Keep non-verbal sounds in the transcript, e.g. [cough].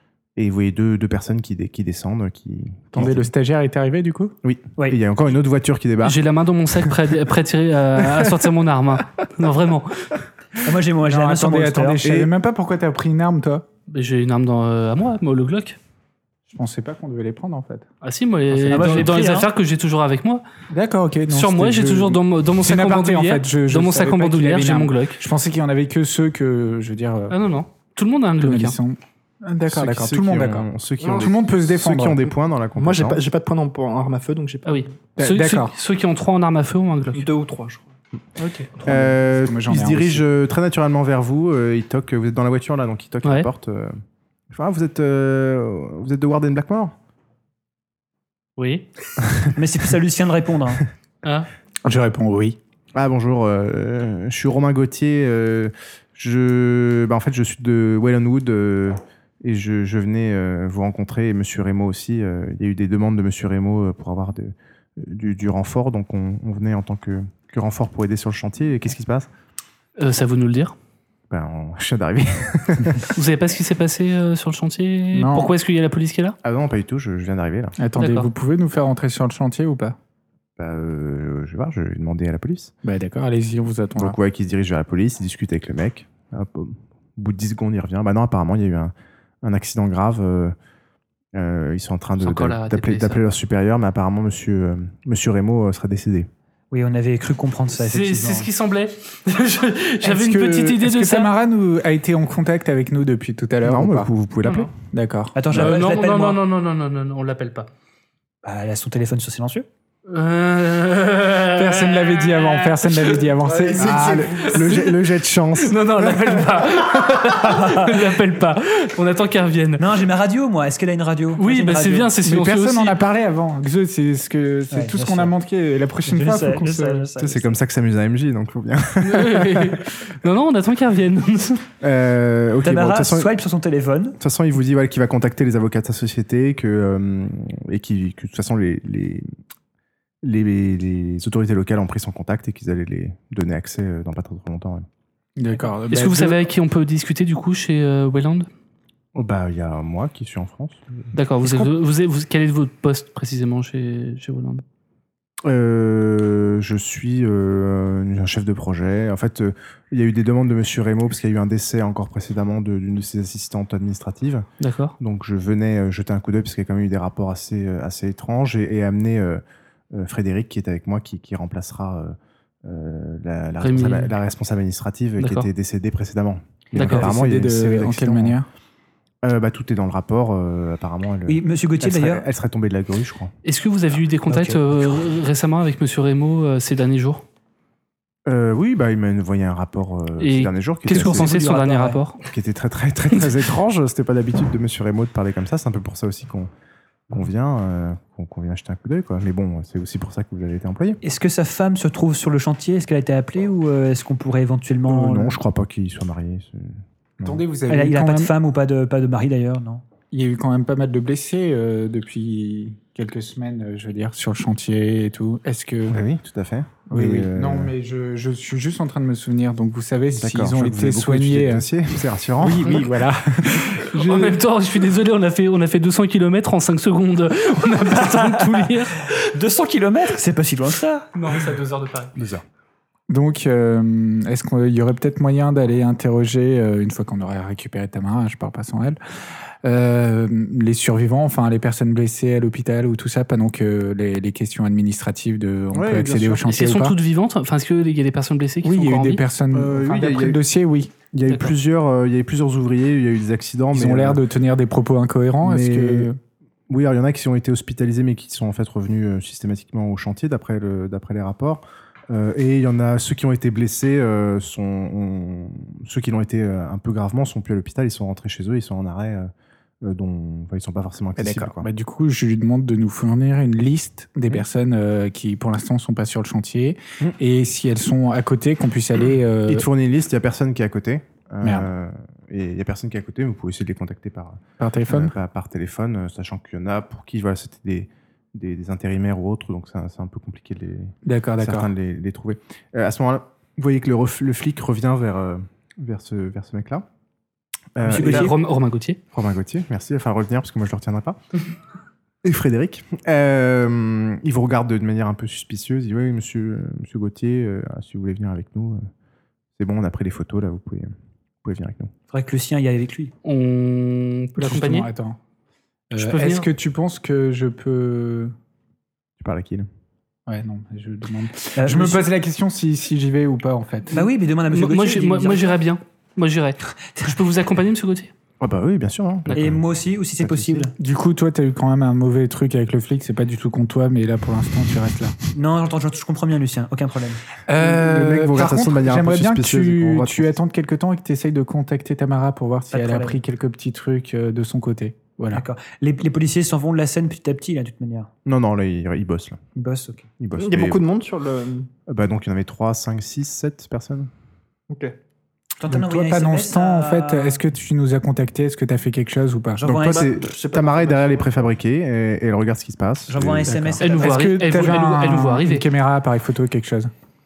Et vous voyez deux, deux personnes qui, dé- qui descendent. Qui, Attendez, le stagiaire est arrivé du coup Oui. Il y a encore une autre voiture qui débarque. J'ai la main dans mon sac prêt, [laughs] à- prêt à tirer, à, à sortir mon arme. hein. Non, vraiment. moi, j'ai moi, Non, attendez, attendez, je savais même pas pourquoi t'as pris une arme, toi. J'ai une arme dans, euh, à moi, moi, le Glock. Je pensais pas qu'on devait les prendre en fait. Ah si, moi, les- Ah, moi, je dans, l'ai dans pris, les hein. affaires que j'ai toujours avec moi. D'accord, ok. non, Sur moi, c'était- j'ai je- toujours dans, mon- dans mon C'est sac une en aparté, bandoulière. Je- je dans mon savais sac en pas qu'il bandoulière, avait une j'ai mon arme. Glock. Je pensais qu'il y en avait que ceux que, je veux dire. Ah non, non. Tout le monde a un Glock. ils hein. sont- Ah, D'accord, Ceux qui- d'accord. ceux Tout le qui monde, ont- d'accord. ceux qui Tout ont le des- monde peut se ceux défendre. qui ont des points dans la Moi, j'ai pas, compétence. j'ai pas de point en, en arme à feu, donc j'ai pas. Ah oui. D'a- Ceux, Bah, d'accord. ceux- ceux qui ont trois en arme à feu ont un Glock. Deux ou trois, je crois. Ok. Euh, moi, j'en il ai se un dirige aussi. euh, très naturellement vers vous. euh, il toque. Vous êtes dans la voiture là, donc il toque à la Ouais. porte. euh. Il fait, Ah, vous êtes, euh, vous êtes de Warden Blackmore Oui. [laughs] Mais c'est plus à Lucien de répondre. hein. Je réponds oui. Ah bonjour, euh, je suis Romain Gauthier. euh, je, bah, en fait, je suis de Wellonwood euh, et je, je venais euh, vous rencontrer et Monsieur Rémo aussi. euh, il y a eu des demandes de Monsieur Rémo euh, pour avoir de- du, du renfort, donc on, on venait en tant que, que renfort pour aider sur le chantier. Et Qu'est-ce qui se passe Euh, ça vous nous le dire ben, on- [laughs] Je viens d'arriver. Vous savez pas ce qui s'est passé euh, sur le chantier Non. Pourquoi est-ce qu'il y a la police qui est là ah non, pas du tout. Je, je viens d'arriver là. Attendez, D'accord. vous pouvez nous faire entrer sur le chantier ou pas Bah, euh, je vais voir. Je vais demander à la police. Bah d'accord, allez-y, on vous attend. là. Donc ouais, qui se dirige vers la police, il discute avec le mec. Hop, au bout de 10 secondes, il revient. Bah non, apparemment, il y a eu un, un accident grave. euh, euh, ils sont en train de- C'est encore la d'a- d'appeler TP, ça. d'appeler leur supérieur, mais apparemment, monsieur, euh, monsieur Rémo euh, serait décédé. Oui, on avait cru comprendre ça, C'est effectivement. c'est ce qui semblait. [laughs] Je- J'avais Est-ce une que- petite idée est-ce de que ça. Tamara nous a été en contact avec nous depuis tout à l'heure Non, ou mais pas vous- vous pouvez l'appeler. Non, D'accord. Attends, je Euh, l'appelle- je non, l'appelle, non, moi. non, non, non, non, non, non, non, on l'appelle pas. Bah, elle a son téléphone sur silencieux. Personne ne l'avait dit avant, personne ne l'avait dit avant. C'est Ah, [laughs] le, le jet, le jet de chance. Non, non, on l'appelle pas. on l'appelle pas. On attend qu'elle revienne. Non, j'ai ma radio, moi. Est-ce qu'elle a une radio Moi, Oui, j'ai une bah, c'est radio. bien, c'est Mais silencieux personne aussi. n'en a parlé avant. Xe, C'est ce que- c'est Ouais, tout ce bien qu'on sûr. a manqué. Et la prochaine Je fois, sais, faut qu'on je sais, se. je Tu sais. sais, C'est comme ça que s'amuse à MJ, donc faut bien. [laughs] [laughs] non, non, on attend qu'elle Bah, revienne. Euh, ok, bon, de Tamara toute façon, swipe sur son téléphone. de toute façon, il vous dit voilà, qu'il va contacter les avocats de sa société que, euh, et qui, que de toute façon, les, les, les, les autorités locales ont pris son contact et qu'ils allaient les donner accès euh, dans pas trop longtemps. ouais. D'accord. Est-ce Bah, que vous je- savez avec qui on peut discuter du coup chez euh, Wayland Oh bah, il y a moi qui suis en France. D'accord, vous, Est-ce êtes- vous, êtes- vous- quel est votre poste précisément chez, chez Wayland Euh, je suis euh, un chef de projet. En fait, euh, il y a eu des demandes de Monsieur Rémo parce qu'il y a eu un décès encore précédemment de- d'une de, ses assistantes administratives. D'accord. Donc, je venais euh, jeter un coup d'œil parce qu'il y a quand même eu des rapports assez, euh, assez étranges et, et amener euh, euh, Frédéric qui est avec moi qui, qui remplacera euh, euh, la, la Rémi. responsable, la responsable administrative qui D'accord. était décédée précédemment. Et D'accord. Apparemment, il y a eu Décédé une de- série en quelle d'accidents. manière Euh, bah, tout est dans le rapport. euh, apparemment, elle, Oui, monsieur Gauthier, elle serait- d'ailleurs. elle serait tombée de la grue, je crois. Est-ce que vous avez eu des contacts Ah, Ok. euh, récemment avec Monsieur Rémo euh, ces derniers jours Euh, oui, bah, il m'a envoyé un rapport euh, Et ces derniers jours qui Qu'est-ce était que vous assez- pensez de son du dernier rapport, rapport qui était très très très très étrange. C'était pas l'habitude de Monsieur Rémo de parler comme ça. C'est un peu pour ça aussi qu'on qu'on vient euh, qu'on qu'on vient jeter un coup d'œil quoi. Mais bon, c'est aussi pour ça que vous avez été employé. Est-ce que sa femme se trouve sur le chantier Est-ce qu'elle a été appelée ou euh, est-ce qu'on pourrait Euh, Oh, éventuellement. non, je crois pas qu'il soit marié. c'est- Attendez, vous Elle a- avez eu il a quand pas de même- femme ou pas de, pas de mari d'ailleurs, non Il y a eu quand même pas mal de blessés euh, depuis quelques semaines, euh, je veux dire, sur le chantier et tout. Est-ce que... Oui, oui, tout à fait. Oui, Et, oui. euh, Non, mais je, je suis juste en train de me souvenir. Donc, vous savez D'accord, s'ils ont je vous ai été beaucoup étudié soignés. le euh, dossier, C'est rassurant. Oui, oui, voilà. Je- En même temps, je suis désolé, on a fait, on a fait 200 km en 5 secondes. [laughs] On n'a pas le temps de [laughs] tout lire. 200 km C'est pas si loin que ça Non, c'est à 2 heures de Paris. Deux heures. Donc, euh, est-ce qu'il y aurait peut-être moyen d'aller interroger, euh, une fois qu'on aurait récupéré Tamara, je pars pas sans elle, euh, les survivants, enfin les personnes blessées à l'hôpital ou tout ça, pendant que les, les questions administratives de on Ouais, peut bien accéder sûr. au Est-ce chantier qu'elles sont ou pas toutes vivantes Enfin, est-ce qu'il y a des personnes blessées qui Oui, sont il y a encore eu en des vie personnes. Euh, oui, enfin, il y a- il y D'après a le eu- dossier, oui. Il y a eu D'accord. plusieurs euh, il y a eu plusieurs ouvriers, il y a eu des accidents. Ils mais, ont l'air euh, de tenir des propos incohérents. Est-ce mais- euh, que Oui, alors il y en a qui ont été hospitalisés mais qui sont en fait revenus euh, systématiquement au chantier d'après le, d'après les rapports. Euh, et il y en a ceux qui ont été blessés, euh, sont, ont- ceux qui l'ont été euh, un peu gravement sont plus à l'hôpital, ils sont rentrés chez eux, ils sont en arrêt, euh, euh, dont enfin, ils sont pas forcément Ah, accessibles. D'accord. quoi. Bah, du coup, je lui demande de nous fournir une liste des Mhm. personnes euh, qui, pour l'instant, sont pas sur le chantier. Mhm. Et si elles sont à côté, qu'on puisse aller. euh, Ils te fournissent une liste, il y a personne qui est à côté. Euh, Merde. Et il y a personne qui est à côté, mais vous pouvez essayer de les contacter par, Par téléphone euh, par, par téléphone, euh, sachant qu'il y en a pour qui voilà, c'était des, des, des intérimaires ou autres, donc c'est un- c'est un peu compliqué de les, D'accord, d'accord. certains de les, les trouver. Euh, à ce moment-là, vous voyez que le, ref- le flic revient vers, euh, vers ce, vers ce mec-là Euh, Monsieur et là- Gauthier, Rom- Romain Gauthier. Romain Gauthier, merci. Enfin, revenir, parce que moi, je le retiendrai pas. Et Frédéric, euh, il vous regarde de de manière un peu suspicieuse. Il dit Oui, monsieur, euh, monsieur Gauthier, euh, ah, si vous voulez venir avec nous, euh, c'est bon, on a pris les photos, là, vous pouvez, vous pouvez venir avec nous. faudrait que Lucien y aille avec lui. On peut l'accompagner Justement, Attends. Je Euh, peux Est-ce venir que tu penses que je peux. Tu parles à qui, là Ouais, non, je demande. Euh, je me monsieur- pose la question si, si j'y vais ou pas, en fait. Bah oui, mais demande à Monsieur Moi, moi, Gauthier. j'ai- il moi- dira- moi, j'irai bien. Moi, j'irai. Je peux vous accompagner, monsieur Gauthier Ah, bah oui, bien sûr. hein. Et moi aussi, ou si c'est possible. Du coup, toi, t'as eu quand même un mauvais truc avec le flic, c'est pas du tout contre toi, mais là, pour l'instant, tu restes là. Non, j'entends, je, je comprends bien, Lucien, aucun problème. Le mec vous Euh, par regarde ça de contre, manière un peu j'aimerais bien que suspicieuse et qu'on tu, voit tu attendes quelques temps et que tu essayes de contacter Tamara pour voir si Pas de elle a problème. pris quelques petits trucs euh, de son côté. Voilà. D'accord. Les, les policiers s'en vont de la scène petit à petit, là, de toute manière. Non, non, là, il, il bosse, là. Ils bossent, ok. Il bosse. Il y a Mais- beaucoup de monde sur le. Euh, Bah, donc, il y en avait 3, 5, 6, 7 personnes. Ok. T'entends Donc, toi, envoyer un pendant SMS ce temps, en à- fait, est-ce que tu nous as contacté Est-ce que tu as fait quelque chose ou pas Donc, toi, Bah, c'est Tamara est derrière les préfabriqués et, et elle regarde ce qui se passe. J'envoie un Et- SMS. Est-ce Elle nous voit que arri- elle t'avais voit- elle nous- elle nous voit un- arriver. Une caméra, appareil photo, quelque chose